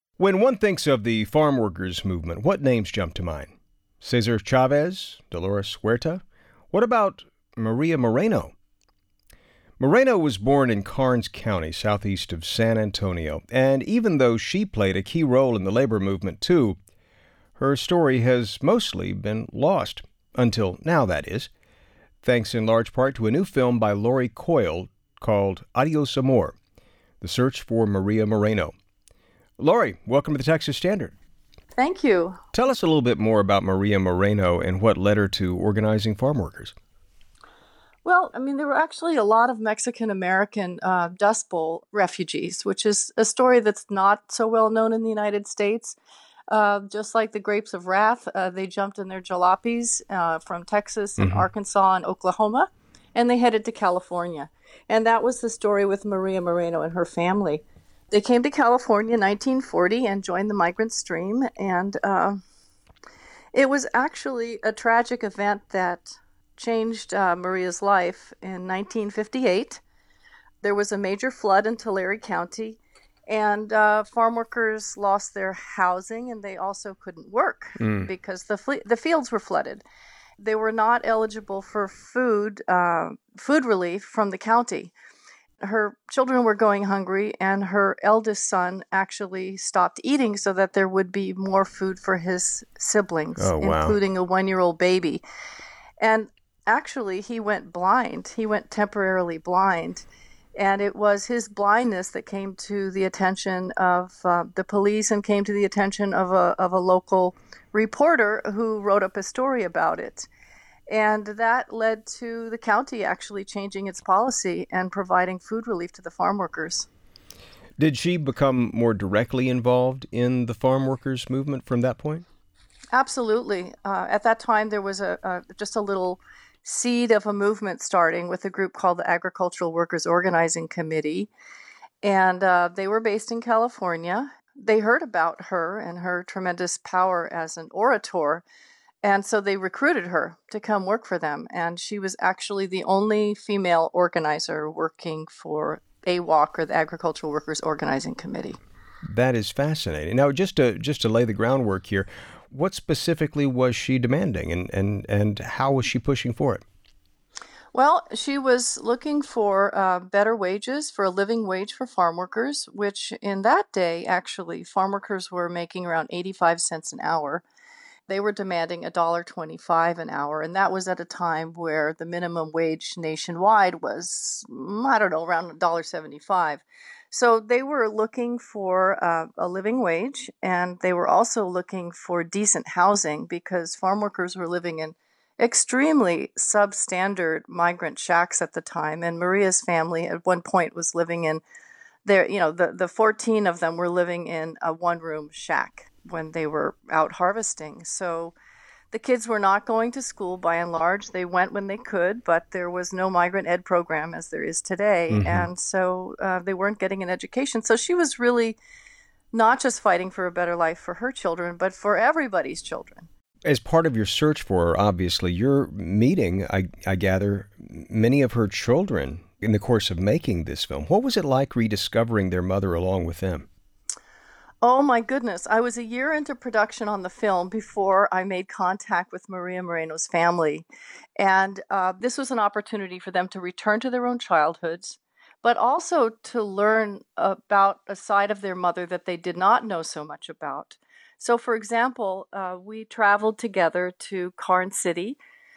When one thinks of the farm workers movement, what names jump to mind? Cesar Chavez, Dolores Huerta? What about Maria Moreno? Moreno was born in Karnes County, southeast of San Antonio, and even though she played a key role in the labor movement too, her story has mostly been lost. Until now, that is. Thanks in large part to a new film by Laurie Coyle called Adios Amor The Search for Maria Moreno. Laurie, welcome to the Texas Standard. Thank you. Tell us a little bit more about Maria Moreno and what led her to organizing farm workers. Well, I mean, there were actually a lot of Mexican American uh, Dust Bowl refugees, which is a story that's not so well known in the United States. Uh, just like the grapes of wrath, uh, they jumped in their jalopies uh, from Texas and mm-hmm. Arkansas and Oklahoma, and they headed to California. And that was the story with Maria Moreno and her family. They came to California in 1940 and joined the migrant stream, and uh, it was actually a tragic event that changed uh, Maria's life in 1958. There was a major flood in Tulare County, and uh, farm workers lost their housing, and they also couldn't work mm. because the fle- the fields were flooded. They were not eligible for food uh, food relief from the county. Her children were going hungry, and her eldest son actually stopped eating so that there would be more food for his siblings, oh, wow. including a one year old baby. And actually he went blind. He went temporarily blind. And it was his blindness that came to the attention of uh, the police and came to the attention of a, of a local reporter who wrote up a story about it. And that led to the county actually changing its policy and providing food relief to the farm workers. Did she become more directly involved in the farm workers movement from that point? Absolutely. Uh, at that time, there was a, a just a little seed of a movement starting with a group called the Agricultural Workers Organizing Committee. And uh, they were based in California. They heard about her and her tremendous power as an orator. And so they recruited her to come work for them. And she was actually the only female organizer working for AWOC or the Agricultural Workers Organizing Committee. That is fascinating. Now, just to just to lay the groundwork here, what specifically was she demanding and, and, and how was she pushing for it? Well, she was looking for uh, better wages for a living wage for farm workers, which in that day, actually, farm workers were making around 85 cents an hour. They were demanding $1.25 an hour, and that was at a time where the minimum wage nationwide was, I don't know, around $1.75. So they were looking for uh, a living wage and they were also looking for decent housing because farm workers were living in extremely substandard migrant shacks at the time. And Maria's family at one point was living in there, you know, the, the 14 of them were living in a one room shack when they were out harvesting. So the kids were not going to school by and large. They went when they could, but there was no migrant ed program as there is today. Mm-hmm. And so uh, they weren't getting an education. So she was really not just fighting for a better life for her children, but for everybody's children. As part of your search for her, obviously, you're meeting, I, I gather, many of her children in the course of making this film. What was it like rediscovering their mother along with them? Oh my goodness. I was a year into production on the film before I made contact with Maria Moreno's family. And uh, this was an opportunity for them to return to their own childhoods, but also to learn about a side of their mother that they did not know so much about. So, for example, uh, we traveled together to Karnes City